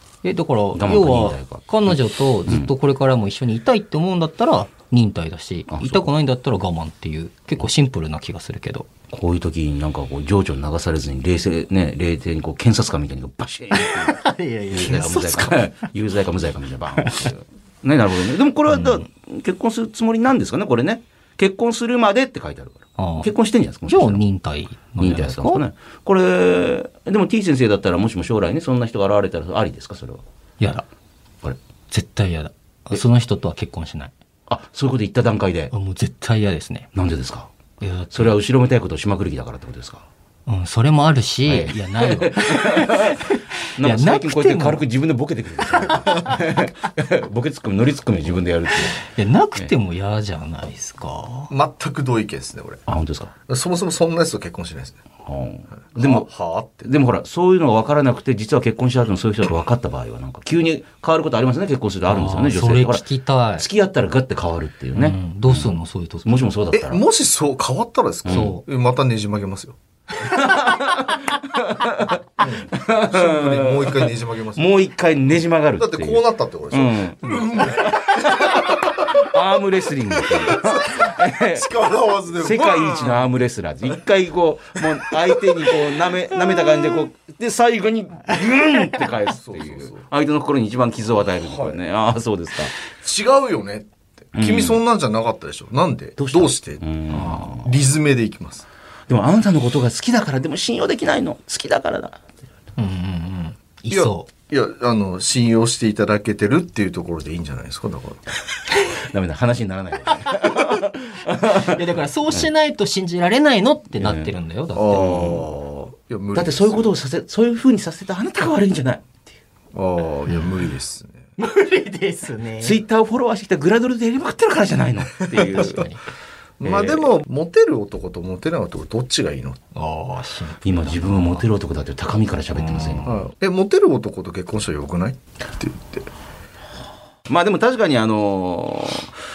え、だから、要慢かは忍耐か、彼女とずっとこれからも一緒にいたいって思うんだったら、忍耐だしあそう、いたくないんだったら我慢っていう、結構シンプルな気がするけど。こういう時になんかこう情緒に流されずに冷静ね冷静にこう検察官みたいにこうバシーンっていやい 有罪か無罪か 有罪か無罪かみたいなバーンっていうねなるほどねでもこれはだ、結婚するつもりなんですかねこれね結婚するまでって書いてあるからああ結婚してんじゃないですかもしじかしゃあたら忍耐なんいいじんじゃないでゃないですすかか。ねこれでも T 先生だったらもしも将来ねそんな人が現れたらありですかそれはやだ。これ絶対やだ。その人とは結婚しない。あそういうこと言った段階であもう絶対嫌ですね。なんでですかいや、だってそれは後ろめたいことをしまくる気だからってことですかうん、それもあるし、い、や、ななんい わ。かいや最近こうやっなくてても軽く自分でボケてくるんですよボケツッコミ、ノリツッコミを自分でやるっていう。いや、なくても嫌じゃないですか。全く同意見ですね、俺。あ、本当ですか。そもそもそんなやつと結婚しないですね。でも、ははあって。でもほら、そういうのが分からなくて、実は結婚した後のそういう人だと分かった場合は、なんか急に変わることありますね、結婚するとあるんですよね、あー女そ性れと聞きたい。付き合ったらガッて変わるっていううね。ん、どうすんの、そういうと。もしもそうだったえ、ら。もしそう変わったらですか、そえまたねじ曲げますよ。うんシンプルにもう一回ねじ曲げますよ。もう一回ねじ曲がるだっっててこいうう。なったってことでしうょ、ん。 アームレスリングっていう。力合わずで世界一のアームレスラーです一回こう、もう相手にこう、なめ、舐めた感じでこう、で、最後に、グーンって返すっていそうそううそう。相手の心に一番傷を与えるこれね。ああ、そうですか。違うよねって。君そんなんじゃなかったでしょ。なんでどうしてリズメでいきます。でも、あなたのことが好きだから、でも信用できないの。好きだからだ。うんうんうん。いいやそう。いや、あの、信用していただけてるっていうところでいいんじゃないですか、だから。ダメだ、話にならない。いやだからそうしないと信じられないのってなってる んだよ。だっあて。あ。いや、無理です。だって、そういうことをさせ、そういう風にさせたあなたが悪いんじゃない。と。ああ、いや、無理ですね。無理ですねツイッターをフォロワーしてきたグラドルでやりまくってるからじゃないの。っていう。まあでも、モテる男とモテない男、どっちがいいの、ああ、シンプ今、自分はモテる男だって、高みから喋ってません。はい、え、モテる男と結婚したらよくないって言って。まあでも確かにあのー